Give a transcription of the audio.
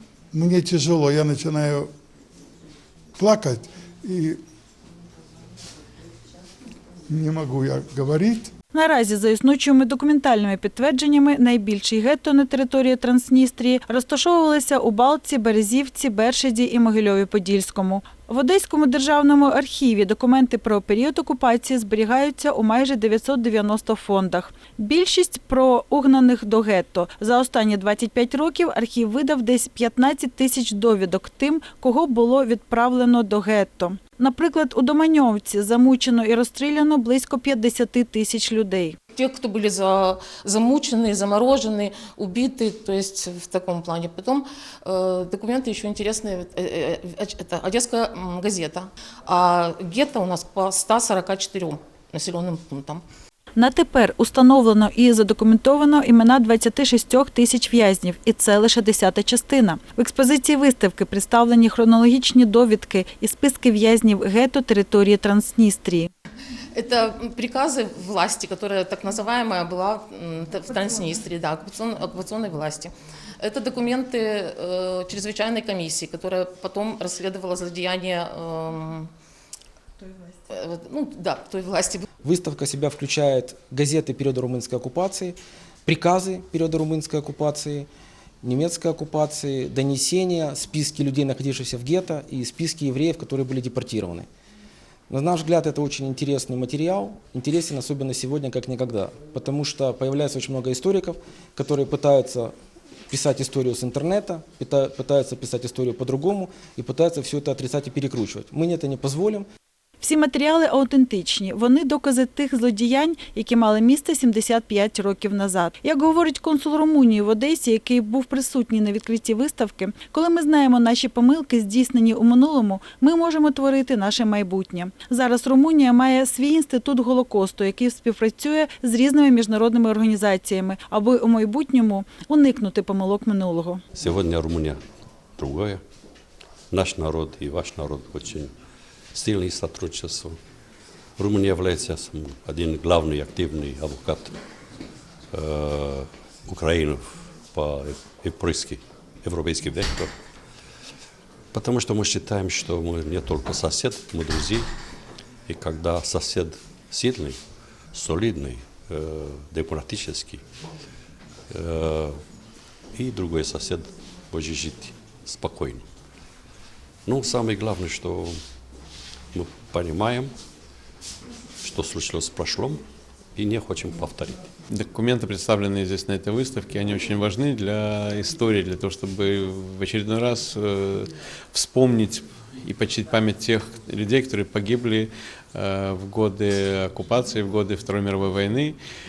Мне тяжело, я начинаю плакать и не могу я говорить. Наразі за існуючими документальними підтвердженнями найбільші гетто на території Трансністрії розташовувалися у Балтці, Березівці, Бершиді і Могильові-Подільському. В Одеському державному архіві документи про період окупації зберігаються у майже 990 фондах. Більшість про угнаних до гетто. За останні 25 років архів видав десь 15 тисяч довідок тим, кого було відправлено до гетто. Наприклад, у Доманьовці замучено і розстріляно близько 50 тисяч людей те, кто были за, замучены, заморожены, убиты, то есть в таком плане. Потом э, документы еще интересные, э, э, э, это Одесская газета, а гетто у нас по 144 населенным пунктам. На тепер установлено і задокументовано імена 26 тисяч в'язнів, і це лише десята частина. В експозиції виставки представлені хронологічні довідки і списки в'язнів гетто території Трансністрії. Это приказы власти, которая так называемая была в Транснистрии, да, оккупационной власти. Это документы э, чрезвычайной комиссии, которая потом расследовала злодеяние э, той власти. Э, ну, да, той власти. Выставка себя включает газеты периода румынской оккупации, приказы периода румынской оккупации, немецкой оккупации, донесения, списки людей, находившихся в гетто, и списки евреев, которые были депортированы. На наш взгляд, это очень интересный материал, интересен особенно сегодня, как никогда, потому что появляется очень много историков, которые пытаются писать историю с интернета, пыта- пытаются писать историю по-другому и пытаются все это отрицать и перекручивать. Мы это не позволим. Всі матеріали аутентичні. Вони докази тих злодіянь, які мали місце 75 років назад. Як говорить консул Румунії в Одесі, який був присутній на відкритті виставки, коли ми знаємо наші помилки, здійснені у минулому, ми можемо творити наше майбутнє. Зараз Румунія має свій інститут голокосту, який співпрацює з різними міжнародними організаціями, аби у майбутньому уникнути помилок минулого. Сегодня Румыния другая. Наш народ и ваш народ очень сильное сотрудничество. Румыния является один главный активный адвокат е, э, Украины по европейский, европейский вектор. Потому что мы считаем, что мы не только сосед, мы друзья. И когда сосед сильный, солидный, э, демократический, э, и другой сосед будет жить спокойно. Ну, самое главное, что Мы понимаем, что случилось в прошлом, и не хотим повторить. Документы, представленные здесь на этой выставке, они очень важны для истории, для того, чтобы в очередной раз э, вспомнить и почтить память тех людей, которые погибли э, в годы оккупации, в годы Второй мировой войны.